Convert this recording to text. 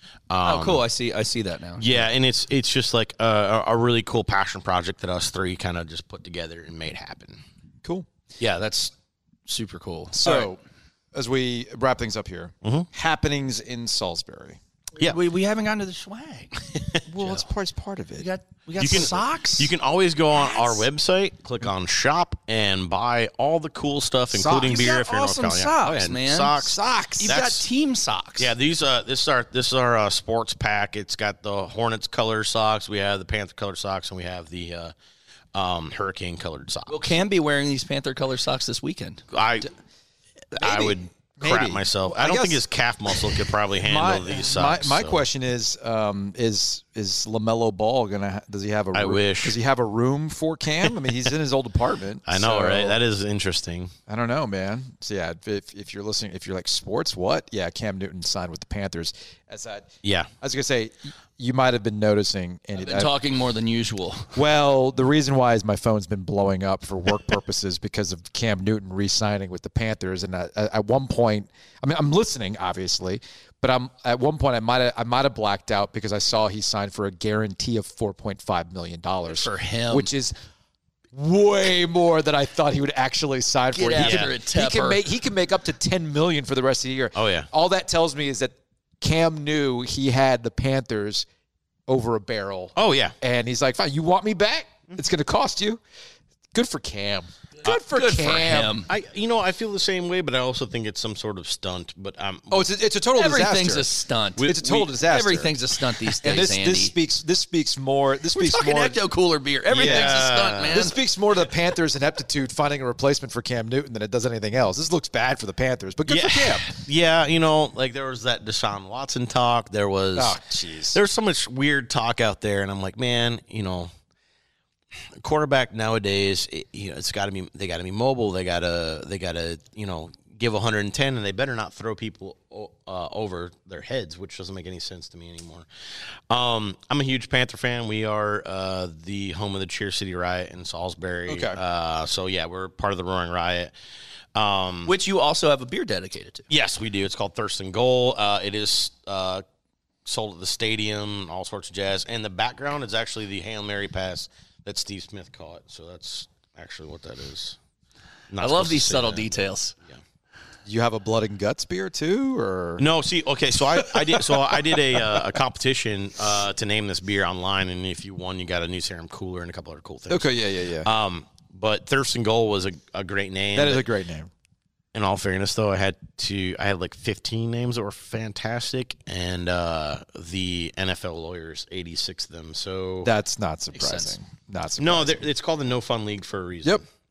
Um, Oh, cool. I see. I see that now. Yeah, and it's it's just like a, a a really cool passion project that us three kind of just put together and made happen. Cool. Yeah, that's super cool. So, as we wrap things up here, happenings in Salisbury. Yeah. we, we haven't gotten to the swag. Well, that's part, part of it. We got we got You can- socks. You can always go on our website, click on shop, and buy all the cool stuff, including You've beer got if you're in North awesome Carolina. Oh, socks, and man. Socks. socks. You've That's- got team socks. Yeah, these uh, this is our this is our uh, sports pack. It's got the Hornets color socks. We have the Panther color socks, and we have the uh, um, Hurricane colored socks. Will can be wearing these Panther color socks this weekend. I I Maybe. would crap Maybe. myself. I I don't think guess- his calf muscle could probably handle My, these socks. my, my so. question is, um, is is Lamelo Ball gonna? ha- Does he have a? I roo- wish. Does he have a room for Cam? I mean, he's in his old apartment. I know, so- right? That is interesting. I don't know, man. So yeah, if, if you're listening, if you're like sports, what? Yeah, Cam Newton signed with the Panthers. As that, Yeah. I was gonna say, y- you might have been noticing. And Been I- talking more than usual. well, the reason why is my phone's been blowing up for work purposes because of Cam Newton re-signing with the Panthers. And I, I- at one point, I mean, I'm listening, obviously, but I'm at one point I might have I might have blacked out because I saw he signed for a guarantee of 4.5 million dollars for him. which is way more than I thought he would actually sign for. Get after he, can, it, he can Tepper. make he can make up to 10 million for the rest of the year. Oh, yeah. All that tells me is that Cam knew he had the Panthers over a barrel. Oh yeah. And he's like, fine, you want me back? It's going to cost you. Good for Cam. Good for Good Cam. for him. I you know I feel the same way, but I also think it's some sort of stunt. But um, Oh, it's a, it's a total Everything's disaster. a stunt. it's a total disaster. Everything's a stunt these days, and this, Andy. this speaks this speaks more this We're speaks talking more ecto cooler beer. Everything's a stunt, man. This speaks more to the Panthers' ineptitude finding a replacement for Cam Newton than it does anything else. This looks bad for the Panthers, but good yeah, for Cam. yeah, you know, like there was that Deshaun Watson talk. There was Oh, jeez. There's so much weird talk out there, and I'm like, man, you know, quarterback nowadays, it, you know, it's got to be they got to be mobile. They gotta they gotta you know give 110, and they better not throw people o- uh, over their heads, which doesn't make any sense to me anymore. Um, I'm a huge Panther fan. We are uh, the home of the Cheer City Riot in Salisbury. Okay. uh, so yeah, we're part of the Roaring Riot. Um, which you also have a beer dedicated to. Yes, we do. It's called Thirst and Goal. Uh, it is uh, sold at the stadium, all sorts of jazz. And the background is actually the Hail Mary pass that Steve Smith caught. So that's actually what that is. Not I supposed love to these say subtle that. details. You have a blood and guts beer too, or No, see, okay, so I, I did so I did a uh, a competition uh, to name this beer online, and if you won, you got a new serum cooler and a couple other cool things. okay, yeah, yeah, yeah. Um, but Thirst and Goal was a, a great name. that is a great name. in all fairness though i had to i had like 15 names that were fantastic and uh the nfl lawyers 86 of them so That's not surprising. Not surprising. no they're- it's called the no fun league for a reason Yep.